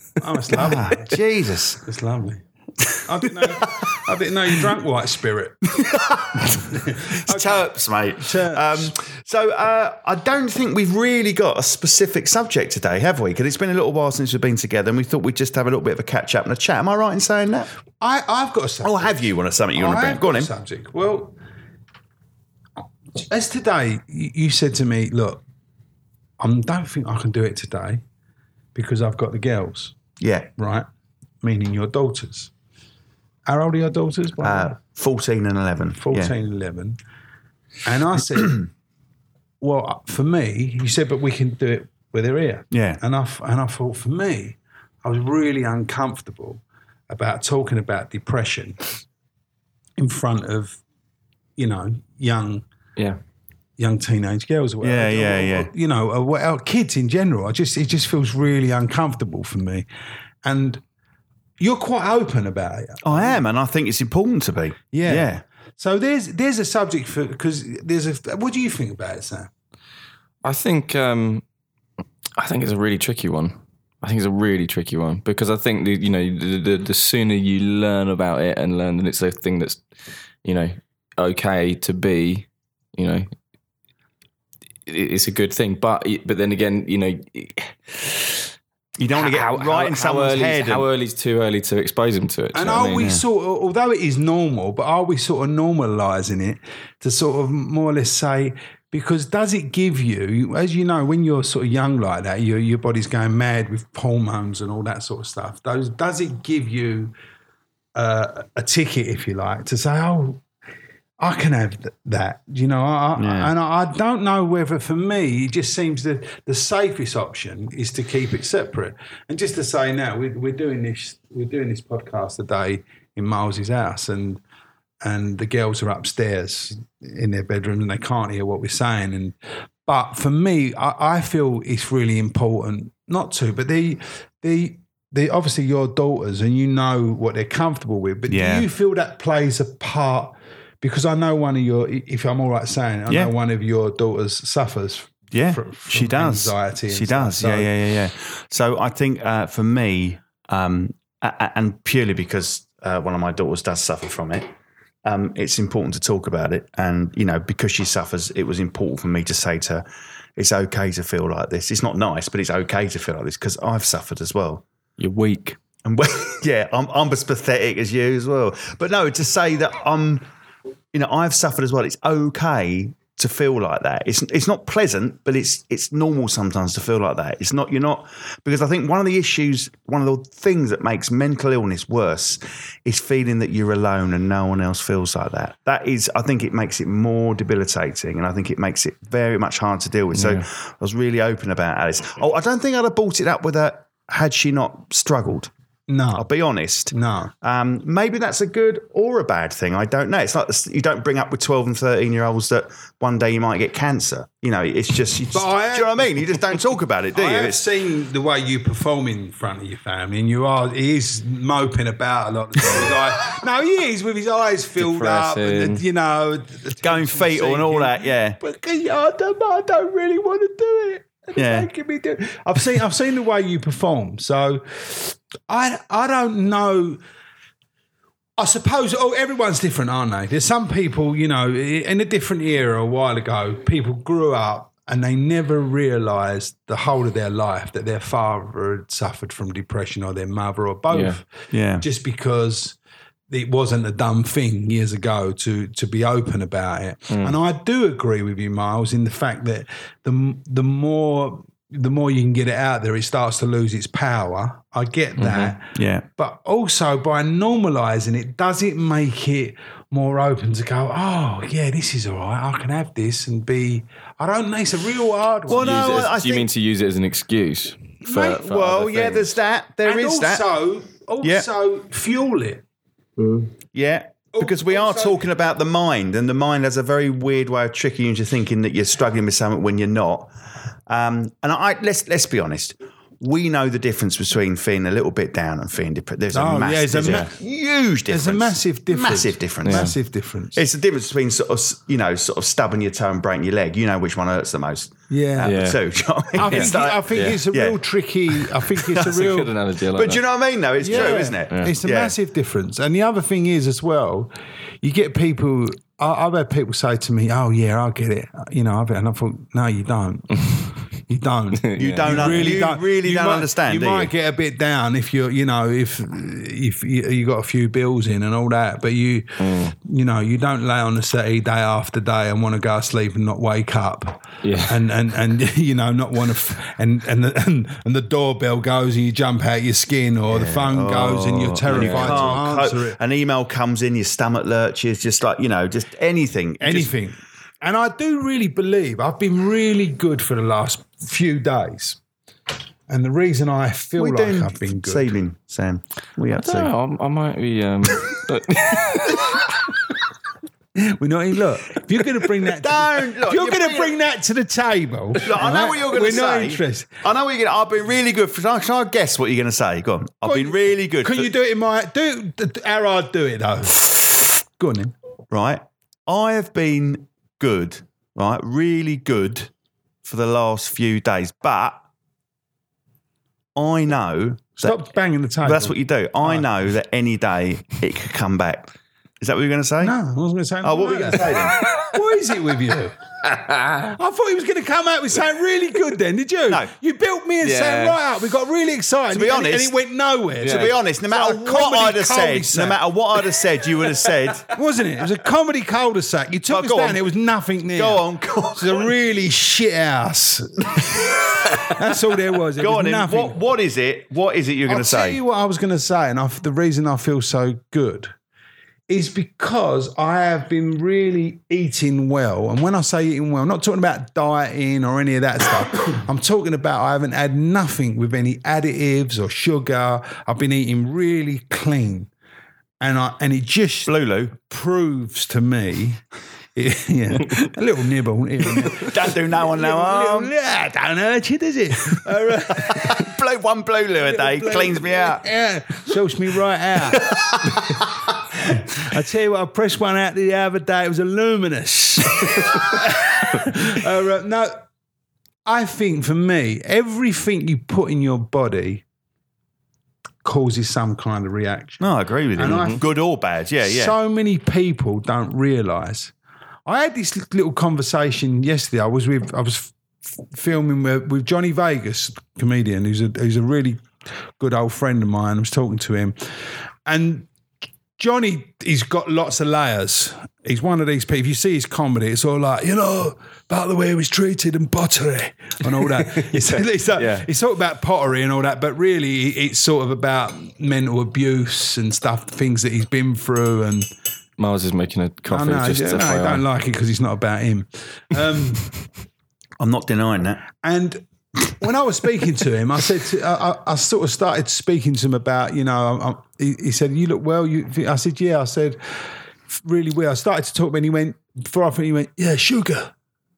Oh, it's lovely. Ah, Jesus. It's lovely. I didn't know. I didn't know you drank white spirit. Terps, mate. Terps. Um, so uh, I don't think we've really got a specific subject today, have we? Because it's been a little while since we've been together, and we thought we'd just have a little bit of a catch up and a chat. Am I right in saying that? I, I've got a subject. Or have you? Want something you want to I bring? have up? Go Oh, on, got in. a subject. Well, as today, you you said to me, "Look, I don't think I can do it today because I've got the girls, Yeah, right? Meaning your daughters. How old are your daughters? By the way? uh, fourteen and eleven. 14, Yeah. 11. And I said, well, for me, you said, but we can do it with her ear. Yeah. And I, f- and I thought, for me, I was really uncomfortable about talking about depression in front of, you know, young Yeah. young teenage girls or whatever. Yeah, yeah, or- yeah. or, you know, or, what- or kids in general. I just it just feels really uncomfortable for me. And you're quite open about it. I am, and I think it's important to be. Yeah. yeah. So there's there's a subject for because there's a. What do you think about it, Sam? I think um, I think it's a really tricky one. I think it's a really tricky one because I think the, you know the, the, the sooner you learn about it and learn that it's a thing that's you know okay to be, you know, it, it's a good thing. But but then again, you know, You don't want to get out right in someone's early, head. How and- early's too early to expose them to it? do you And know what I are mean? we sort of, although it is normal, but are we sort of normalising it to sort of more or less say, because does it give you, as you know, when you're sort of young like that, your your body's going mad with hormones and all that sort of stuff. Those does it give you uh, a ticket, if you like, to say, oh, I can have th- that, you know. I, I, Yeah. And I, I don't know whether for me, it just seems that the safest option is to keep it separate. And just to say now, we, we're doing this, we're doing this podcast today in Miles's house, and and the girls are upstairs in their bedroom and they can't hear what we're saying. And but for me, I, I feel it's really important not to. But the the the obviously your daughters and you know what they're comfortable with. But Yeah. do you feel that plays a part? Because I know one of your, if I'm all right saying, it, I Yeah. know one of your daughters suffers. Yeah, fr- from she does. anxiety and she stuff, does. so- Yeah, yeah, yeah, yeah. So I think uh, for me, um, a- a- and purely because uh, one of my daughters does suffer from it, um, it's important to talk about it. And you know, because she suffers, it was important for me to say to her, "It's okay to feel like this. It's not nice, but it's okay to feel like this because I've suffered as well." You're weak. And when, yeah, I'm, I'm as pathetic as you as well. But no, to say that I'm, you know, I've suffered as well. It's okay to feel like that. It's it's not pleasant, but it's it's normal sometimes to feel like that. It's not you're not because I think one of the issues, one of the things that makes mental illness worse, is feeling that you're alone and no one else feels like that. That is, I think, it makes it more debilitating, and I think it makes it very much hard to deal with. So I was really open about Alice. Oh, I don't think I'd have brought it up with her had she not struggled. I'll No, be honest. no. Um, maybe that's a good or a bad thing. I don't know. It's like this- you don't bring up with 12 and 13 year olds that one day you might get cancer. You know, it's just, you just- I- do you know what I mean? You just don't talk about it, do I you? have It's, seen the way you perform in front of your family, and you are he is moping about a lot. Of the time. He's like, no, he is with his eyes filled up, and, Depressing. you know, the- the going attention fetal and all seeking. that, yeah. But I don't, I don't really want to do it. And it's Yeah. making me do. I've seen I've seen the way you perform, so I I don't know. I suppose oh, everyone's different, aren't they? There's some people, you know, in a different era a while ago, people grew up and they never realised the whole of their life that their father had suffered from depression or their mother or both Yeah. Yeah. just because it wasn't a dumb thing years ago to to be open about it. Hmm. And I do agree with you, Miles, in the fact that the m- the more the more you can get it out there, it starts to lose its power. I get that, Mm-hmm. Yeah. but also by normalising it, does it make it more open to go? Oh, yeah, this is all right. I can have this and be. I don't know. It's a real hard one. Well, no, Use it as- I you mean think- to use it as an excuse? for, Mate, for Well, other yeah, things. there's that. There and is that. also, Yeah. also fuel it. Yeah. Because we are also- talking about the mind, and the mind has a very weird way of tricking you into thinking that you're struggling with something when you're not. Um, and I let's let's be honest, we know the difference between feeling a little bit down and feeling depressed. There's a, Oh, mass- yeah, it's a there's a ma- huge difference. There's a massive difference. Massive difference. Massive difference. It's the difference between sort of you know sort of stubbing your toe and breaking your leg. You know which one hurts the most. Yeah. out of the Yeah. two, do you know what I mean? I think, It's like- I think it's a Yeah. real tricky. I think it's a That's a real. good analogy. I like but that. do you know what I mean? Though it's true, isn't it? It's a Yeah. massive difference. And the other thing is, as well, you get people. I, I've had people say to me, "Oh yeah, I get it." You know, I've and I thought, "No, you don't. you don't. You don't You un- really you don't. really you don't might, understand. You do might get a bit down if you're, you know, if if you, you got a few bills in and all that. But you, Mm. you know, you don't lay on the settee day after day and want to go to sleep and not wake up. Yeah. And and and you know, not want to. F- and and the, and, and the doorbell goes and you jump out your skin, or the phone goes and you're terrified Oh. Can't to answer cope. it. An email comes in, your stomach lurches, just like you know, just anything, Just- Anything. and I do really believe I've been really good for the last few days. And the reason I feel What are like you doing I've been good. this evening, Sam? We up to Oh, I, I might be. Um, but- We're not in. Look, if you're going to bring that, Don't, To, look, if you're you're going to bring bringing- that to the table. Look, I know right, what you're going We're to say. not interested. I know what you're going. to. I've been really good for. Can I guess what you're going to say? Go on. I've been really good. Can for, you do it in my? Do Arad do it though? Go on then. right? I have been good, right? Really good for the last few days, but I know Stop banging the table. But that's what you do. I know that any day it could come back. Is that what you were going to say? No, I wasn't going to say. Oh, what were you going to say then? What is it with you? I thought he was going to come out with something really good. Then did you? No. You built me and Yeah. Sam right up. We got really excited. To be and it- honest- and it went nowhere. To be honest, no matter a what comedy I'd have said, cul-de-sac. no matter what I'd have said, you would have said, wasn't it? It was a comedy cul-de-sac. You took But us Oh, go down. on. There was nothing near. "Go on, go It was a on, really shit house. That's all there was. There go was on." And nothing. what, what is it? What is it you're going I'll to tell say? you what I was going to say, and I, the reason I feel so good is because I have been really eating well. And when I say eating well, I'm not talking about dieting or any of that stuff. I'm talking about I haven't had nothing with any additives or sugar. I've been eating really clean. And I and it just Lulu, proves to me, yeah, a little nibble. Here and there. don't do no one now. Little- Um, arm. little- yeah, don't hurt you, does it? All right. Blow one blue loo a day cleans me out. Yeah, sorts me right out. I tell you what, I pressed one out the other day. It was luminous. uh, no, I think for me, everything you put in your body causes some kind of reaction. No, I agree with you. And I- Good or bad, yeah, yeah. So many people don't realise. I had this little conversation yesterday. I was with I was f- filming with, with Johnny Vegas, comedian, who's a who's a really good old friend of mine. I was talking to him, and Johnny, he's got lots of layers. He's one of these people. If you see his comedy, it's all like, you know, about the way he was treated and pottery and all that. it's, it's, like, Yeah. it's all about pottery and all that, but really it's sort of about mental abuse and stuff, things that he's been through. And Miles is making a I coffee. know, just yeah, no, I FYI. don't like it because it's not about him. Um, I'm not denying that. And when I was speaking to him, I said, to, I, I, I sort of started speaking to him about, you know, I, I, he, he said, "You look well." You, I said, "Yeah." I said, "Really well." I started to talk, and he went, "For I think he went, yeah, sugar."